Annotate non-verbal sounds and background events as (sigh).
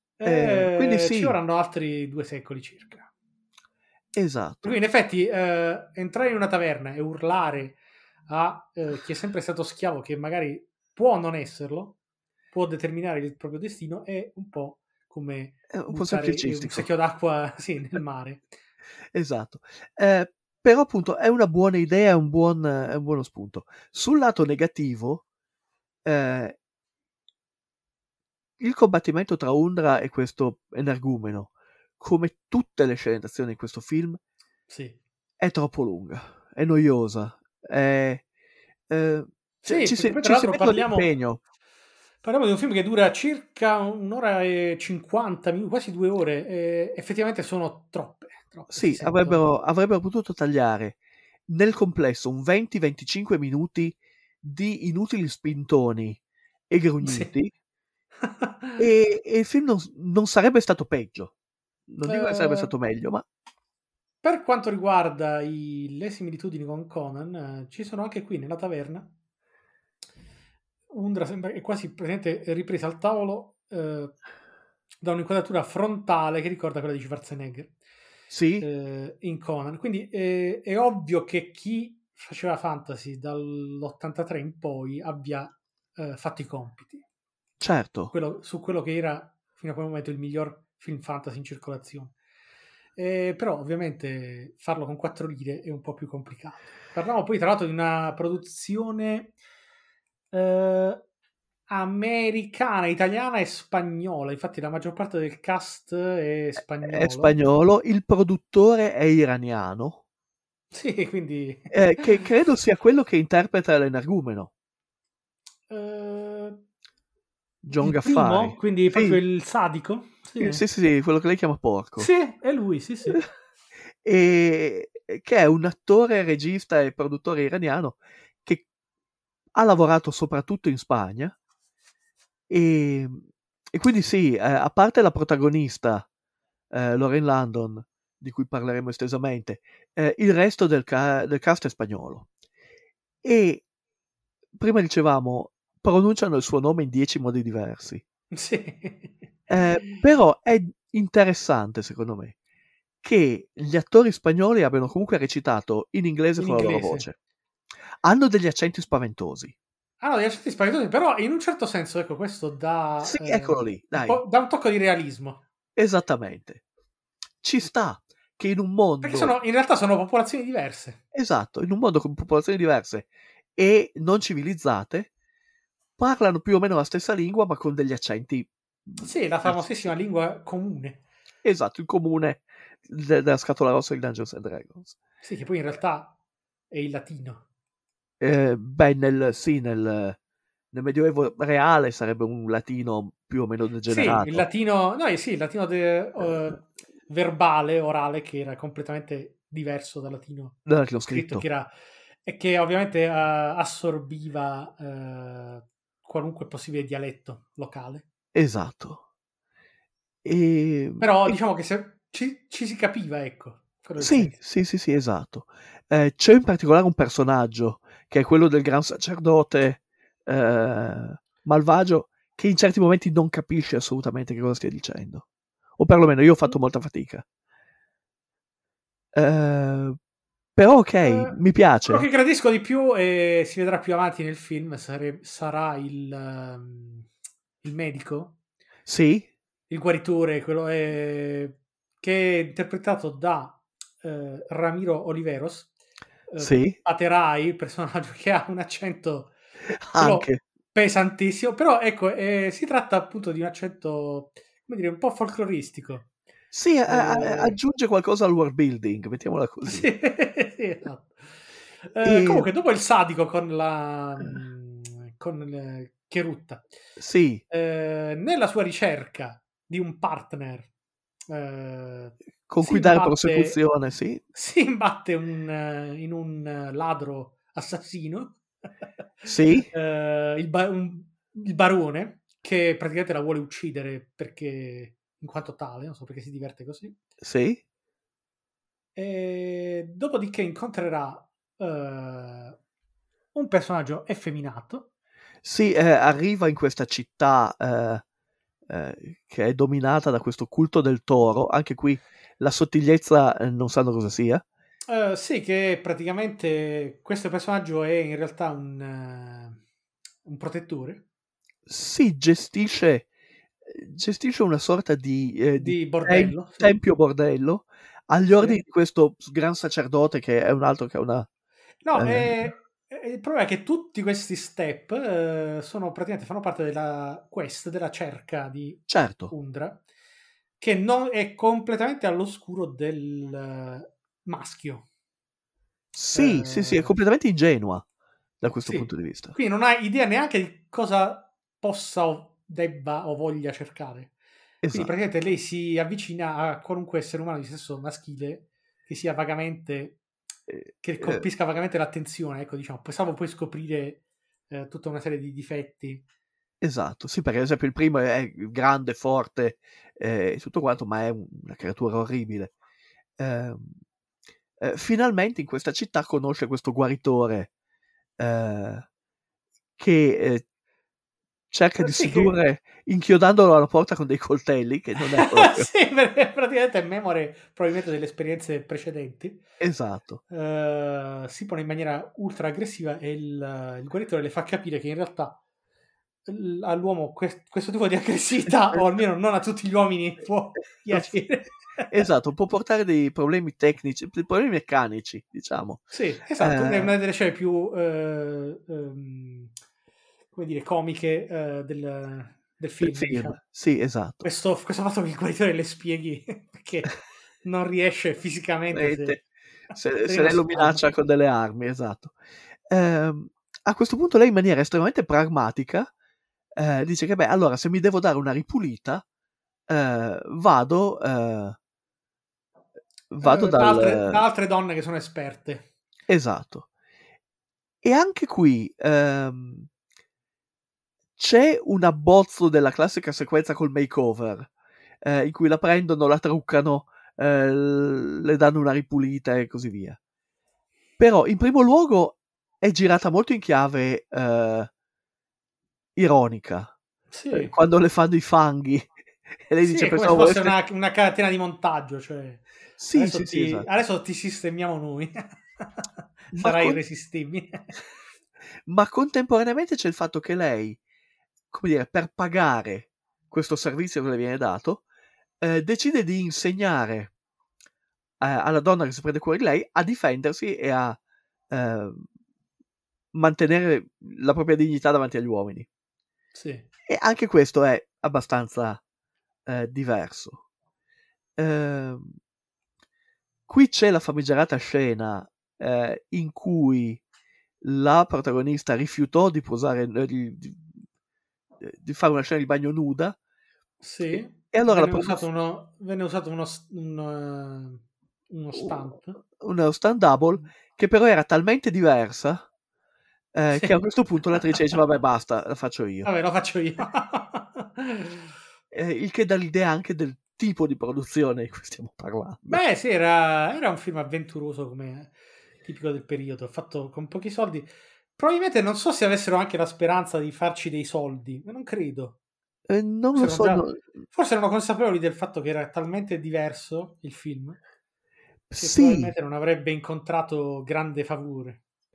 Eh, Eh, quindi sì. Ci vorranno altri due secoli circa. esatto. Cui in effetti eh, entrare in una taverna e urlare a eh, chi è sempre stato schiavo, che magari può non esserlo, può determinare il proprio destino, è un po' come È un po' un secchio d'acqua sì, nel (laughs) mare. Esatto. Eh, però appunto è una buona idea, è un, buon, è un buono spunto. Sul lato negativo, eh, il combattimento tra Undra e questo energumeno, come tutte le scene d'azione in questo film, Sì. è troppo lunga, è noiosa, è... eh, Sì, ci si, poi, ci si mette parliamo- l'impegno. Parliamo di un film che dura circa un'ora e 50 minuti, quasi due ore, effettivamente sono troppe. Troppe Sì, avrebbero, avrebbero potuto tagliare nel complesso un 20-25 minuti di inutili spintoni e grugniti (laughs) e, e il film non, non sarebbe stato peggio. Non dico che sarebbe Eh, stato meglio, ma Per quanto riguarda i- le similitudini con Conan, eh, ci sono anche qui nella taverna Undra sembra è quasi presente ripresa al tavolo eh, da un'inquadratura frontale che ricorda quella di Schwarzenegger Sì, eh, in Conan. Quindi eh, è ovvio che chi faceva fantasy dall'83 in poi abbia eh, fatto i compiti certo. quello- su quello che era fino a quel momento il miglior film fantasy in circolazione. Eh, però ovviamente farlo con 4 lire è un po' più complicato. Parliamo poi tra l'altro di una produzione eh, americana, italiana e spagnola. Infatti la maggior parte del cast è spagnolo. È spagnolo, il produttore è iraniano, Sì, (laughs) quindi... eh, che credo sia quello che interpreta l'energumeno, Eh, John Gaffari. primo, quindi Sì. proprio il sadico. Sì, sì, sì, quello che lei chiama porco. Sì, è lui, sì, sì. (laughs) e che è un attore, regista e produttore iraniano che ha lavorato soprattutto in Spagna e, e quindi sì, eh, a parte la protagonista eh, Lauren Landon, di cui parleremo estesamente, eh, il resto del, ca- del cast è spagnolo. E prima dicevamo, pronunciano il suo nome in dieci modi diversi. Sì. Eh, però è interessante, secondo me, che gli attori spagnoli abbiano comunque recitato in inglese In con la loro inglese. voce. Hanno degli accenti spaventosi. Ah no, gli accenti spaventosi, però in un certo senso, ecco, questo dà... Sì, eh, eccolo lì, un dai, po'- dà un tocco di realismo. esattamente. Ci sta che in un mondo... Perché sono, in realtà sono popolazioni diverse. Esatto, in un mondo con popolazioni diverse e non civilizzate, parlano più o meno la stessa lingua, ma con degli accenti. Sì, la famosissima lingua comune. Esatto, il comune de- della scatola rossa di Dungeons and Dragons. Sì, che poi in realtà è il latino. Eh, beh, nel, sì, nel, nel Medioevo reale sarebbe un latino più o meno degenerato. Sì, il latino... No, eh sì, il latino de- eh, verbale, orale, che era completamente diverso dal latino Dal latino scritto, scritto. che era... E che ovviamente eh, assorbiva eh, qualunque possibile dialetto locale. Esatto. E... Però e- diciamo che se ci, ci si capiva, ecco. Sì, sì, sì, sì, esatto. Eh, c'è in particolare un personaggio che è quello del gran sacerdote eh, malvagio che in certi momenti non capisce assolutamente che cosa stia dicendo. O perlomeno io ho fatto molta fatica. Eh, però ok, Eh, mi piace. Quello che gradisco di più e si vedrà più avanti nel film sare- sarà il, ehm, il medico, Sì, il guaritore, quello è- che è interpretato da eh, Ramiro Oliveros, eh, sì, Paterai, il personaggio che ha un accento pesantissimo, però ecco, eh, si tratta appunto di un accento, come dire, un po' folcloristico. Sì, a- a- Eh, aggiunge qualcosa al world building, mettiamola (laughs) così. Sì, sì, esatto. Eh, E- Comunque, dopo il sadico con la con Cherutta, Sì, eh, nella sua ricerca di un partner, eh, con cui dare imbatte- prosecuzione, sì. si imbatte un, eh, in un eh, ladro assassino, (laughs) Sì. Eh, il, ba- un- il barone, che praticamente la vuole uccidere perché in quanto tale, non so perché si diverte così. Sì, E dopodiché incontrerà eh, un personaggio effeminato. sì, arriva in questa città eh, che è dominata da questo culto del toro. Anche qui la sottigliezza eh, non sanno cosa sia. Eh, sì, che praticamente questo personaggio è in realtà un, eh, un protettore Si gestisce, gestisce una sorta di, eh, di di bordello. tem- sì. tempio bordello agli Sì. ordini di questo gran sacerdote che è un altro che ha una... No, Eh. e- e il problema è che tutti questi step eh, sono praticamente fanno parte della quest, della cerca di Certo, Undra, che non è completamente all'oscuro del eh, maschio. sì, Eh, sì, sì, è completamente ingenua da questo sì. punto di vista. Quindi non hai idea neanche di cosa possa o debba o voglia cercare. Quindi Esatto. praticamente lei si avvicina a qualunque essere umano di sesso maschile che sia vagamente Eh, che eh, colpisca vagamente l'attenzione, ecco, diciamo, pensavo poi scoprire eh, tutta una serie di difetti. Esatto, sì, perché ad esempio il primo è grande, forte eh, e tutto quanto, ma è un- una creatura orribile. Ehm, eh, finalmente in questa città conosce questo guaritore eh, che eh, cerca di Sì, che- sedurre inchiodandolo alla porta con dei coltelli, che non è (laughs) proprio... sì, perché praticamente è memoria probabilmente delle esperienze precedenti. esatto. Eh, si pone in maniera ultra aggressiva e il, il guaritore le fa capire che in realtà all'uomo que- questo tipo di aggressività, o almeno non a tutti gli uomini, (laughs) può piacere. Esatto, può portare dei problemi tecnici, dei problemi meccanici, diciamo. Sì, esatto, Eh. è una delle scene più, eh, ehm, come dire, comiche eh, del, del film. Film. diciamo. Sì, esatto. Questo, questo fatto che il guaritore le spieghi (laughs) perché (laughs) non riesce fisicamente. Vedete, se, per (laughs) se lei lo minaccia con delle armi, esatto. Ehm, a questo punto lei in maniera estremamente pragmatica eh, dice che beh, allora se mi devo dare una ripulita, eh, vado, eh, vado Eh, dal... da, altre, da altre donne che sono esperte. Esatto. E anche qui ehm, c'è un abbozzo della classica sequenza col makeover, eh, in cui la prendono, la truccano, eh, le danno una ripulita e così via. Però, in primo luogo, è girata molto in chiave eh, ironica, Sì, eh, quando le fanno i fanghi. (laughs) E lei Sì, dice, come se fosse voleste- una, una catena di montaggio. Cioè, Sì, adesso, sì, ti, esatto. adesso ti sistemiamo noi. (laughs) Sarai con- irresistibile. (laughs) ma contemporaneamente c'è il fatto che lei, come dire, per pagare questo servizio che le viene dato, eh, decide di insegnare eh, alla donna che si prende cura di lei a difendersi e a eh, mantenere la propria dignità davanti agli uomini. Sì. E anche questo è abbastanza eh, diverso. Ehm, qui c'è la famigerata scena eh, in cui la protagonista rifiutò di posare eh, di, di- di fare una scena di bagno nuda Sì. e allora la venne, produ- usato uno, venne usato uno, un, eh, uno stunt. uno stand double che però era talmente diversa eh, Sì. che a questo punto l'attrice dice vabbè (laughs) basta la faccio io Vabbè, lo faccio io. Eh, il che dà l'idea anche del tipo di produzione di cui stiamo parlando Beh, sì, era, era un film avventuroso come tipico del periodo, fatto con pochi soldi. Probabilmente non so se avessero anche la speranza di farci dei soldi, ma non credo. Eh, non lo so erano no- già- Forse erano consapevoli del fatto che era talmente diverso il film che sì probabilmente non avrebbe incontrato grande favore.